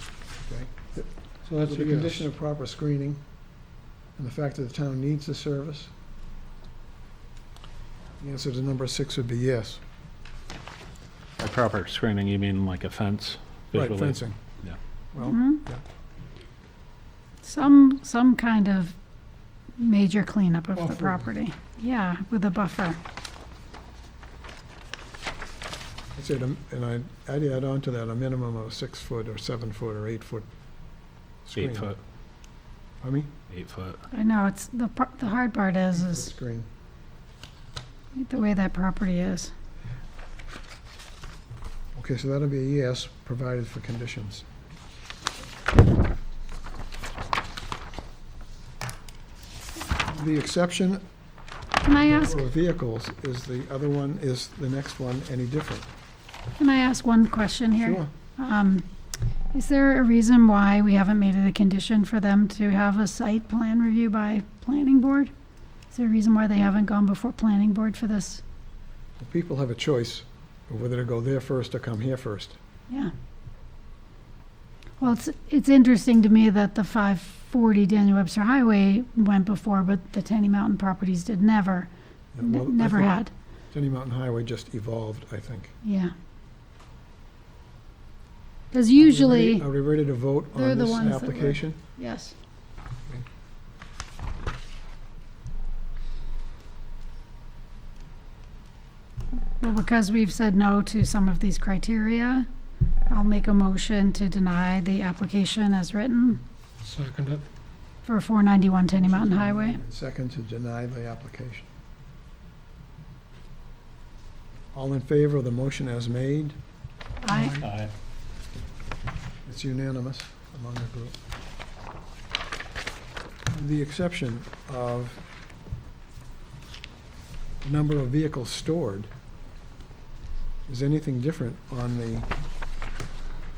Okay. So that's The a yes. condition of proper screening and the fact that the town needs the service. The answer to number six would be yes. By proper screening, you mean like a fence? Right, visually? fencing. Yeah. Well, mhm. Oh, yeah. some, some kind of major cleanup of the Buffer. property. Yeah, with a buffer. I'd say, the- Um, and I'd, I'd add on to that a minimum of six foot or seven foot or eight foot. screen. Eight foot, I mean, eight foot. I know, it's, the, par- the hard part is, is screen. the way that property is. Okay, so that'll be a yes, provided for conditions. The exception Can I ask, for vehicles is the other one, is the next one any different? can I ask one question here? Sure. Um, is there a reason why we haven't made it a condition for them to have a site plan review by planning board? Is there a reason why they haven't gone before planning board for this? The People have a choice of whether to go there first or come here first. Yeah. Well, it's, it's interesting to me that the five forty Daniel Webster Highway went before, but the Tenny Mountain properties did never, And well, I n- never think had, Tenny Mountain Highway just evolved, I think. yeah. Cause usually, Are we ready to vote they're on the this ones that were- application? yes, well, because we've said no to some of these criteria, I'll make a motion to deny the application as written Second it. for four ninety-one Tenny Mountain Highway. Second to deny the application. All in favor of the motion as made? I, Aye. It's unanimous among the group. With The exception of number of vehicles stored, is anything different on the